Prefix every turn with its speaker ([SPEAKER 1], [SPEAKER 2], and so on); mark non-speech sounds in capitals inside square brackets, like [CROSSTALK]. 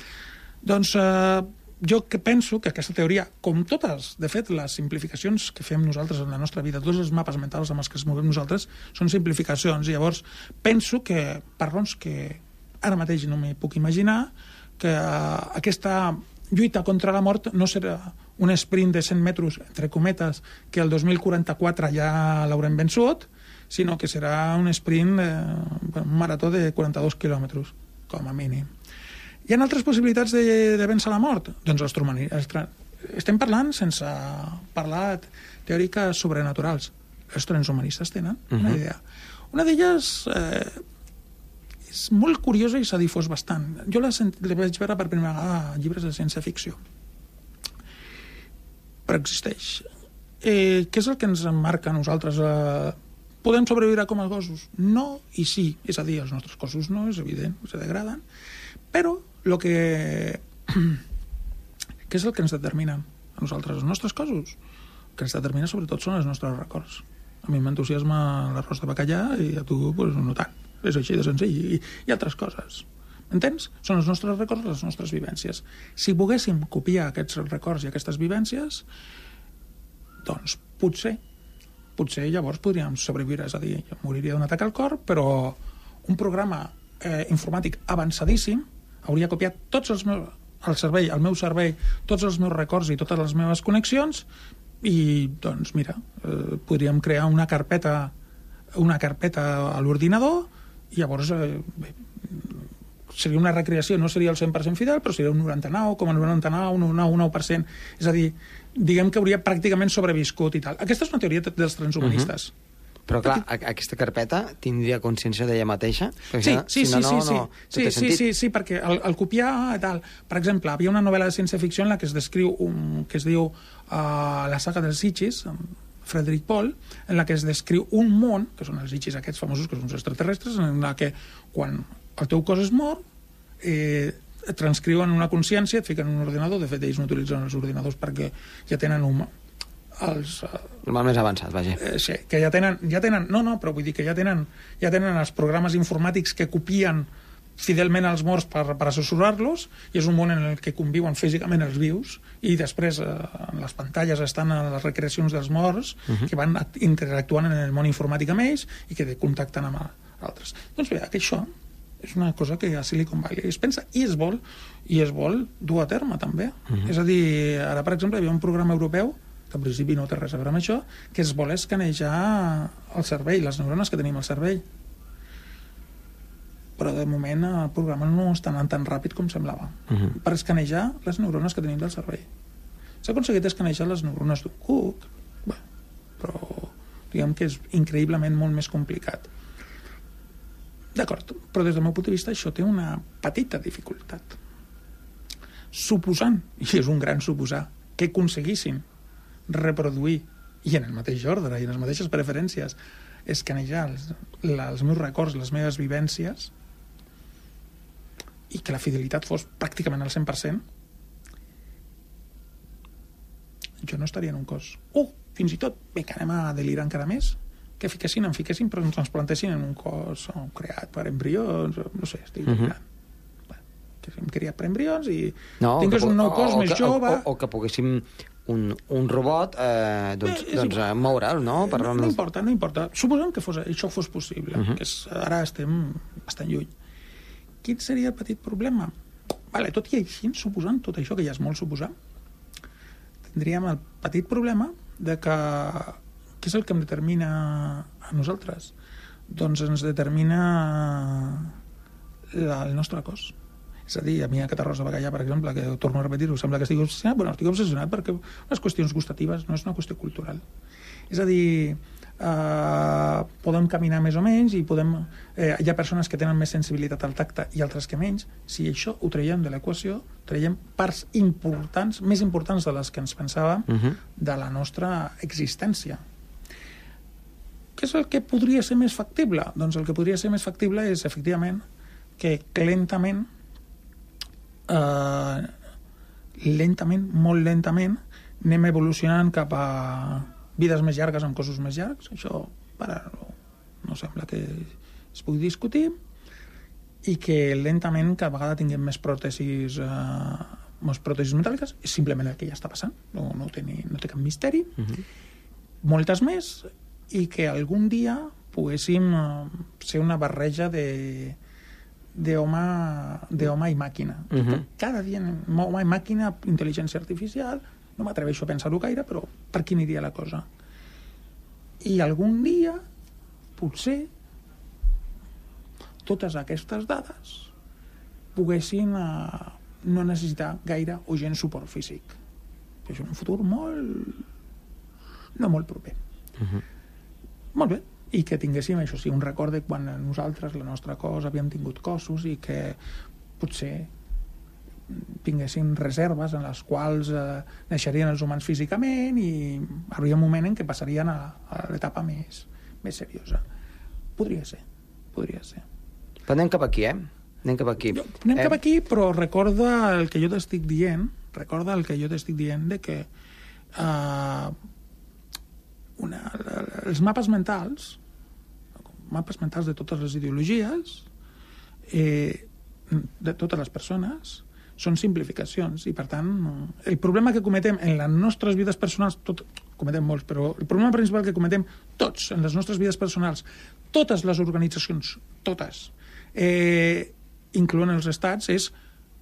[SPEAKER 1] Doncs eh, jo que penso que aquesta teoria, com totes, de fet, les simplificacions que fem nosaltres en la nostra vida, tots els mapes mentals amb els que es movem nosaltres, són simplificacions. I llavors, penso que, per raons que ara mateix no m'hi puc imaginar, que eh, aquesta lluita contra la mort no serà un sprint de 100 metres, entre cometes, que el 2044 ja l'haurem vençut, sinó que serà un sprint, eh, un marató de 42 quilòmetres, com a mínim. Hi ha altres possibilitats de, de vèncer la mort? Doncs els, estem parlant sense parlar teòriques sobrenaturals. Els transhumanistes tenen uh -huh. una idea. Una d'elles eh, és molt curiosa i s'ha difós bastant. Jo la, la vaig veure per primera vegada a llibres de ciència-ficció. Però existeix. Eh, què és el que ens marca a nosaltres? Eh, podem sobreviure com els gossos? No i sí. És a dir, els nostres cossos no, és evident, se degraden. Però el que... [CLEARS THROAT] què és el que ens determina a nosaltres? Els nostres cossos? El que ens determina sobretot són els nostres records. A mi m'entusiasma l'arròs de bacallà i a tu pues, no tant. És així de senzill. I, i altres coses. Entens? Són els nostres records, les nostres vivències. Si poguéssim copiar aquests records i aquestes vivències, doncs potser, potser llavors podríem sobreviure, és a dir, jo moriria d'un atac al cor, però un programa eh, informàtic avançadíssim hauria copiat tots els meus, el servei, el meu servei, tots els meus records i totes les meves connexions i, doncs, mira, eh, podríem crear una carpeta una carpeta a l'ordinador llavors eh, bé, seria una recreació, no seria el 100% fidel, però seria un 99,99, un 99%. És a dir, diguem que hauria pràcticament sobreviscut i tal. Aquesta és una teoria dels transhumanistes. Uh -huh.
[SPEAKER 2] Però, clar, aquesta carpeta tindria consciència d'ella mateixa?
[SPEAKER 1] sí, sí, si no, sí, no, sí, no, sí, sí, sí, sí, sí, perquè el, el copiar tal... Per exemple, havia una novel·la de ciència-ficció en la que es descriu un, que es diu uh, La saga dels Sitges, Frederick Paul, en la que es descriu un món, que són els Sitges aquests famosos, que són els extraterrestres, en la que quan el teu cos és mort, eh, et transcriuen una consciència, et fiquen en un ordinador, de fet ells no utilitzen els ordinadors perquè ja tenen un, els...
[SPEAKER 2] Eh, el mal més avançat, vaja.
[SPEAKER 1] Eh, sí, que ja tenen, ja tenen... No, no, però vull dir que ja tenen, ja tenen els programes informàtics que copien fidelment els morts per, per assessorar-los i és un món en el que conviuen físicament els vius i després eh, en les pantalles estan a les recreacions dels morts uh mhm. -huh. que van interactuant en el món informàtic amb ells i que contacten amb altres. Doncs bé, això és una cosa que a Silicon Valley es pensa i es vol, i es vol dur a terme també. Uh mhm. -huh. És a dir, ara per exemple hi havia un programa europeu que en principi no té res a veure amb això, que es vol escanejar el cervell, les neurones que tenim al cervell. Però de moment el programa no està anant tan ràpid com semblava. Uh mhm. -huh. Per escanejar les neurones que tenim del cervell. S'ha aconseguit escanejar les neurones d'un cuc, bé, però diguem que és increïblement molt més complicat D'acord, però des del meu punt de vista això té una petita dificultat. Suposant, i és un gran suposar, que aconseguissin reproduir, i en el mateix ordre, i en les mateixes preferències, escanejar els, els meus records, les meves vivències, i que la fidelitat fos pràcticament al 100%, jo no estaria en un cos. Uh, fins i tot, bé, que anem a delirar encara més, que fiquessin, en fiquessin, però ens plantessin en un cos oh, creat per embrions, no sé, estic uh -huh. mirant. que hem creat per embrions i no, tingués un nou cos o, més
[SPEAKER 2] o,
[SPEAKER 1] jove...
[SPEAKER 2] O, o, que poguéssim un, un robot eh, doncs, eh, doncs eh, moure'l, no?
[SPEAKER 1] Per no, no importa, no importa. Suposem que fos, això fos possible, uh -huh. que és, ara estem bastant lluny. Quin seria el petit problema? Vale, tot i així, suposant tot això, que ja és molt suposar, tindríem el petit problema de que què és el que em determina a nosaltres? Doncs ens determina la, el nostre cos. És a dir, a mi aquest arròs de per exemple, que torno a repetir-ho, sembla que estic obsessionat, bueno, estic obsessionat perquè les qüestions gustatives no és una qüestió cultural. És a dir, eh, podem caminar més o menys i podem, eh, hi ha persones que tenen més sensibilitat al tacte i altres que menys. Si això ho traiem de l'equació, traiem parts importants, més importants de les que ens pensàvem, uh -huh. de la nostra existència. Què és el que podria ser més factible? Doncs el que podria ser més factible és, efectivament, que lentament, eh, lentament, molt lentament, anem evolucionant cap a vides més llargues amb cossos més llargs. Això, ara, no, no sembla que es pugui discutir i que lentament cada vegada tinguem més pròtesis eh, més pròtesis metàl·liques, és simplement el que ja està passant, no, no, té, ni, no té cap misteri. Uh mhm. -huh. Moltes més, i que algun dia poguéssim eh, ser una barreja de d'home i màquina. Uh mhm. -huh. Cada dia home i màquina, intel·ligència artificial, no m'atreveixo a pensar-ho gaire, però per quin aniria la cosa? I algun dia, potser, totes aquestes dades poguessin eh, no necessitar gaire o gent suport físic. És un futur molt... no molt proper. Uh mhm. -huh molt bé, i que tinguéssim això sí, un record de quan nosaltres, la nostra cos, havíem tingut cossos i que potser tinguessin reserves en les quals eh, naixerien els humans físicament i hauria un moment en què passarien a, a l'etapa més, més seriosa. Podria ser, podria ser.
[SPEAKER 2] Però anem cap aquí, eh? Anem cap aquí.
[SPEAKER 1] Jo, anem
[SPEAKER 2] eh?
[SPEAKER 1] cap aquí, però recorda el que jo t'estic dient, recorda el que jo t'estic dient de que uh, una, els mapes mentals, mapes mentals de totes les ideologies, eh, de totes les persones, són simplificacions i per tant el problema que cometem en les nostres vides personals tot, cometem molts, però el problema principal que cometem tots en les nostres vides personals totes les organitzacions, totes eh, incloent els estats és